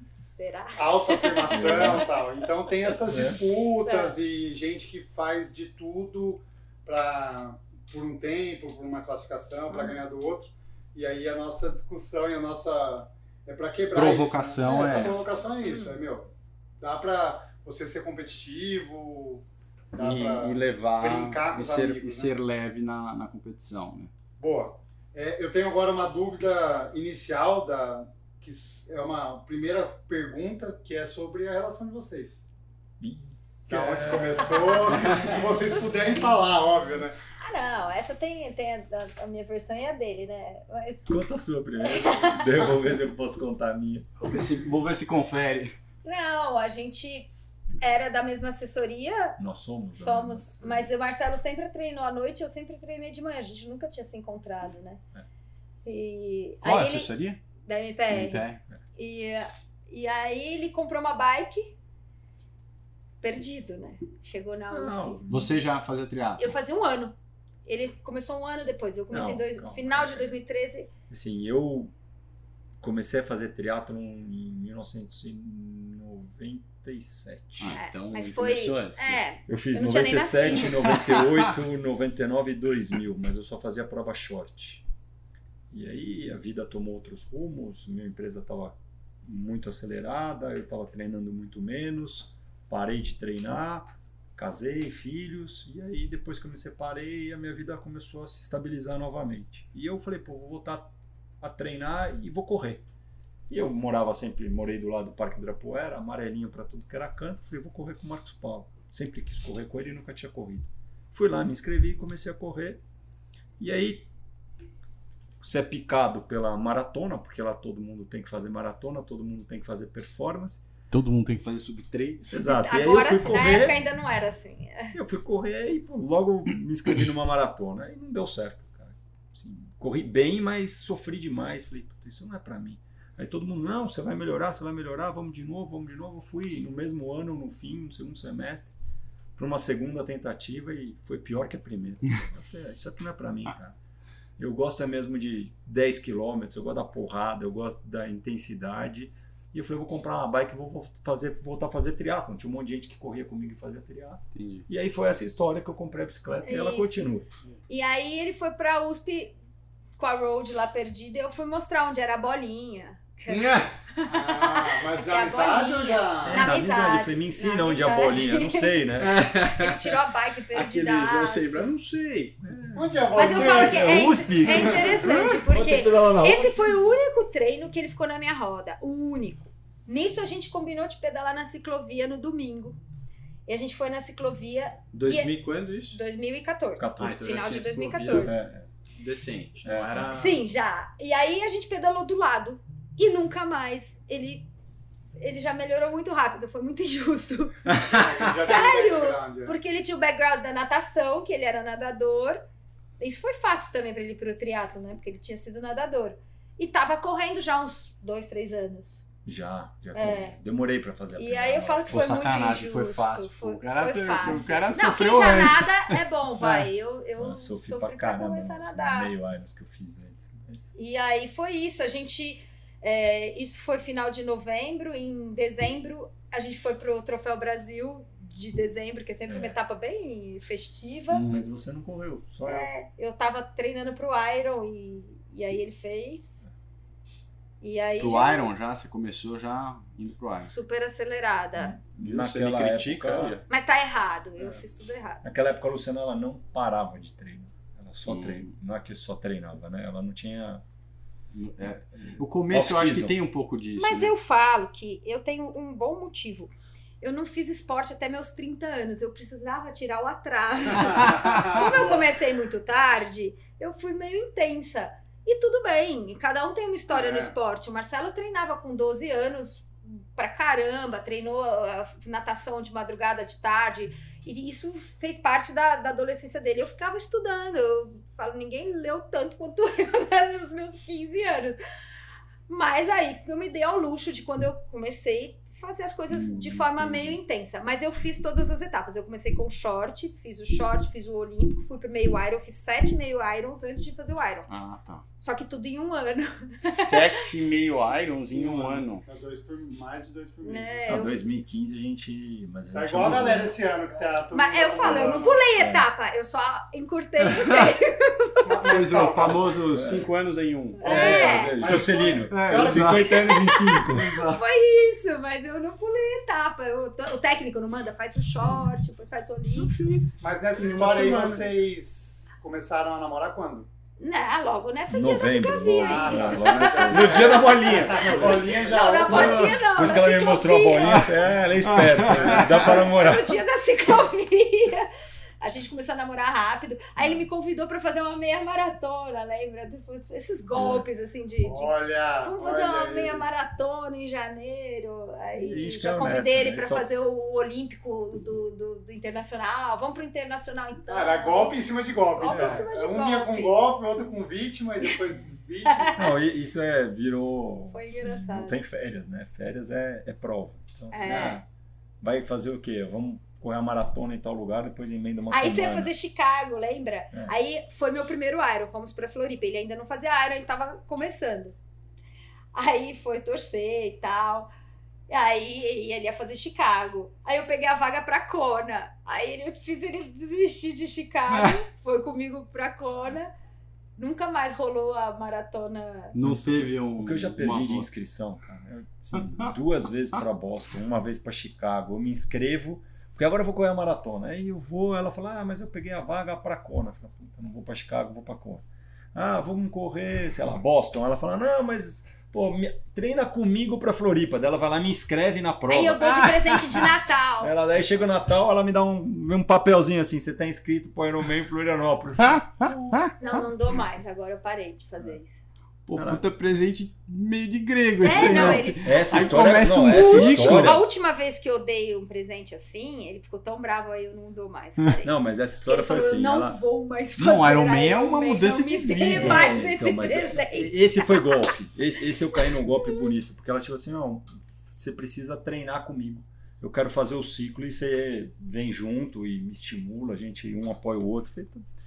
Será? É. autoafirmação e tal. Então tem essas disputas e gente que faz de tudo pra, por um tempo, por uma classificação, para ganhar do outro. E aí a nossa discussão e a nossa. É para quebrar Provocação isso. né? é Essa essa. provocação é isso, é meu. Dá pra você ser competitivo, dá E, pra. e levar brincar com e os ser, amigos, e né? ser leve na, na competição. Né? Boa. É, eu tenho agora uma dúvida inicial da que s- é uma primeira pergunta que é sobre a relação de vocês. Ih, Da é onde começou, se, se vocês puderem falar, óbvio, né? Ah, não. Essa tem, tem a, a minha versão e a dele, né? Mas Conta a sua primeiro. Daí eu vou ver se eu posso contar a minha. Vou, ver se, vou ver se confere. não, a gente era da mesma assessoria, Nós somos? somos. né? Mas o Marcelo sempre treinou à noite, eu sempre treinei de manhã. A gente nunca tinha se encontrado, né? E Qual é a aí ele, é. assessoria? da MPR. MPR. E, e aí ele comprou uma bike perdido, né? Chegou na USP. Não, Você já fazia triatlo? Eu fazia um ano. Ele começou um ano depois. Eu comecei Não, em dois, calma. é. final de 2013. Assim, eu comecei a fazer triatlon em 1997. Ah, então mas ele foi- começou antes. né? É, Eu fiz Eu não tinha nem 97, 98, 99 e 2000, mas eu só fazia prova short. E aí a vida tomou outros rumos, minha empresa estava muito acelerada, eu estava treinando muito menos, parei de treinar, casei, filhos, e aí depois que eu me separei, a minha vida começou a se estabilizar novamente. E eu falei, pô, vou voltar a treinar e vou correr. E eu morava sempre, morei do lado do Parque Ibirapuera, amarelinho para tudo que era canto. Falei, vou correr com o Marcos Paulo. Sempre quis correr com ele e nunca tinha corrido. Fui lá, me inscrevi, comecei a correr. E aí, você é picado pela maratona, porque lá todo mundo tem que fazer maratona, todo mundo tem que fazer performance. Todo mundo tem que fazer sub 3. Exato. e aí eu agora fui assim, na época correr, ainda não era assim. eu fui correr e pô, logo me inscrevi numa maratona. E não deu certo, cara. Assim, corri bem, mas sofri demais. Falei, puta, isso não é pra mim. Aí todo mundo, não, você vai melhorar, você vai melhorar, vamos de novo, vamos de novo. Fui no mesmo ano, no fim, no segundo semestre, para uma segunda tentativa e foi pior que a primeira. Eu falei, "Ah, isso aqui não é para mim, cara. Eu gosto é mesmo de 10 quilômetros, eu gosto da porrada, eu gosto da intensidade. E eu falei, eu vou comprar uma bike e vou vo- fazer, voltar a fazer triatlon. Tinha um monte de gente que corria comigo e fazia triatlon. Entendi. E aí foi essa história que eu comprei a bicicleta e ela Isso. continua. E aí ele foi pra USP com a Road lá perdida e eu fui mostrar onde era a bolinha. Ah, mas É da a amizade bolinha. ou já. Na da Ah. amizade, Eu falei, me na ensina onde é a amizade. bolinha, não sei, né? Ele tirou a bike Aquele, perdida. eu sei, eu não sei. Onde é a Mas eu bolinha? falo que é, É USP? é interessante, Vou ter que porque pedalar na esse foi o único treino que ele ficou na minha roda. O único. Nisso a gente combinou de pedalar na ciclovia no domingo. E a gente foi na ciclovia 2000 quando isso? 2014. 14. Ah, então já Final tinha de esse 2014. Covid. É. Decente. Não É. era... Sim, já. E aí a gente pedalou do lado. E nunca mais. Ele, ele já melhorou muito rápido, foi muito injusto. Já tem Sério? background, é. Porque ele tinha o background da natação, que ele era nadador. Isso foi fácil também para ele ir pro triatlo, né? Porque ele tinha sido nadador. E tava correndo já há uns dois, três anos. Já, já É. corri. demorei pra fazer a E primeira aí eu aula. falo que Pô, foi muito sacanagem, injusto. foi fácil. Foi, o cara, foi teve- fácil. o cara Não, quem sofreu já antes. nada é bom, vai. Eu, eu Ah, sofri, sofri pra caramba. começar a nos nadar. Meio Irons que eu fiz antes. mas- E aí foi isso. A gente. é, isso foi final de novembro. Em dezembro, a gente foi pro Troféu Brasil de dezembro, que é sempre É. uma etapa bem festiva. Hum, Mas você não correu, só eu. Eu tava treinando pro Iron e, e aí ele fez. E aí. Pro já- Iron já, você começou já indo pro Iron. Hum. Super acelerada. Naquela época, Mas tá errado. Eu É. fiz tudo errado. naquela época a Luciana ela não parava de treino. Ela só Hum. treina. Não é que só treinava, né? Ela não tinha. É. O começo eu acho que Off-season. tem um pouco disso. Mas né? eu falo que eu tenho um bom motivo. Eu não fiz esporte até meus 30 anos. Eu precisava tirar o atraso. Como eu comecei muito tarde, eu fui meio intensa. E tudo bem, cada um tem uma história É. no esporte. O Marcelo treinava com 12 anos pra caramba, treinou ah, natação de madrugada, de tarde. E isso fez parte da, da adolescência dele. Eu ficava estudando. Eu falo, ninguém leu tanto quanto eu né, nos meus 15 anos. Mas aí eu me dei ao luxo de quando eu comecei fazer as coisas de Hum, forma entendi. meio intensa. Mas eu fiz todas as etapas. Eu comecei com short, fiz o short, fiz o olímpico, fui pro meio iron, fiz sete meio irons antes de fazer o iron. Ah, tá. Só que tudo em um ano. Sete e meio irons em um ano. É dois por, mais de dois por mês. É, Em eu- 2015 a gente. Mas a Tá gente igual a abusou. galera esse ano que tá. todo Mas eu mundo falo, eu não falando. pulei Ah, É. etapa, eu só encurtei o tempo. Fez é, o calma. famoso cinco anos em um. É. Vamos fazer. Juscelino, É, exato. 50 anos em 5. Isso, mas eu não pulei etapa. Eu- o técnico não manda, faz o short, depois faz o Eu olímpico. fiz. Mas nessa Uma história aí semana. vocês começaram a namorar quando? Não, logo nessa dia tá da Novembro. né? ciclovia logo. Ah, aí. tá. Logo na- No dia da bolinha. A bolinha já. é Não, na bolinha não. Por isso na que ela me mostrou a ciclovia. bolinha. eu falei, É, ela é Ah. esperta. Dá pra namorar. No dia da ciclovia. A gente começou a namorar rápido. Aí ele me convidou pra fazer uma meia maratona, lembra? Esses golpes, assim, de... de- Olha. Vamos fazer olha uma aí. meia maratona em janeiro. E a Aí gente já caiu convidei nessa, ele né? pra Só- fazer o Olímpico do, do, do Internacional. Vamos pro Internacional então. Ah, era golpe em cima de golpe. Golpe né? em cima de um vinha golpe. com golpe, outro com vítima, e depois vítima. Não, e- isso é, virou. Foi engraçado. Não tem férias, né? Férias é, é prova. Então, assim, É. ah, vai fazer o quê? Vamos correr a maratona em tal lugar, depois emenda uma Aí você ia semana. fazer Chicago, lembra? É. Aí foi meu primeiro Iron, fomos pra Floripa. Ele ainda não fazia Iron, ele tava começando. Aí foi torcer e tal. Aí ele ia fazer Chicago. Aí eu peguei a vaga pra Kona. Aí ele- eu fiz ele desistir de Chicago, foi comigo pra Kona. Nunca mais rolou a maratona. Não Isso teve um. O que eu já uma perdi de volta. inscrição, cara. Eu, assim, duas vezes pra Boston, uma vez pra Chicago. Eu me inscrevo, porque agora eu vou correr a maratona. Aí eu vou, ela fala, ah, mas eu peguei a vaga pra Kona. Eu falo, puta, não vou pra Chicago, vou pra Kona. Ah, vamos correr, sei lá, Boston. Ela fala, não, mas, pô, me- treina comigo pra Floripa. Daí ela vai lá, me inscreve na prova. Aí eu dou de presente de Natal. Ela daí chega o Natal, ela me dá um, um papelzinho assim, você tá inscrito pro Ironman Florianópolis. Não, não dou mais. Agora eu parei de fazer isso. Pô, puta presente meio de grego esse É, aí, não, ó. ele Essa Aí história começa não, um essa ciclo. história- é A última vez que eu dei um presente assim, ele ficou tão bravo aí, eu não dou mais. parei. Não, mas essa história ele foi falou, assim. eu não ela- vou mais fazer. Não, Iron Man é Iron uma Man, mudança não me de dê vida. mais É, esse então, mas- presente. Esse foi golpe. Esse, esse eu caí num golpe bonito, porque ela chegou assim: não, você precisa treinar comigo. Eu quero fazer o ciclo e você vem junto e me estimula, a gente um apoia o outro. Falei, "Tá".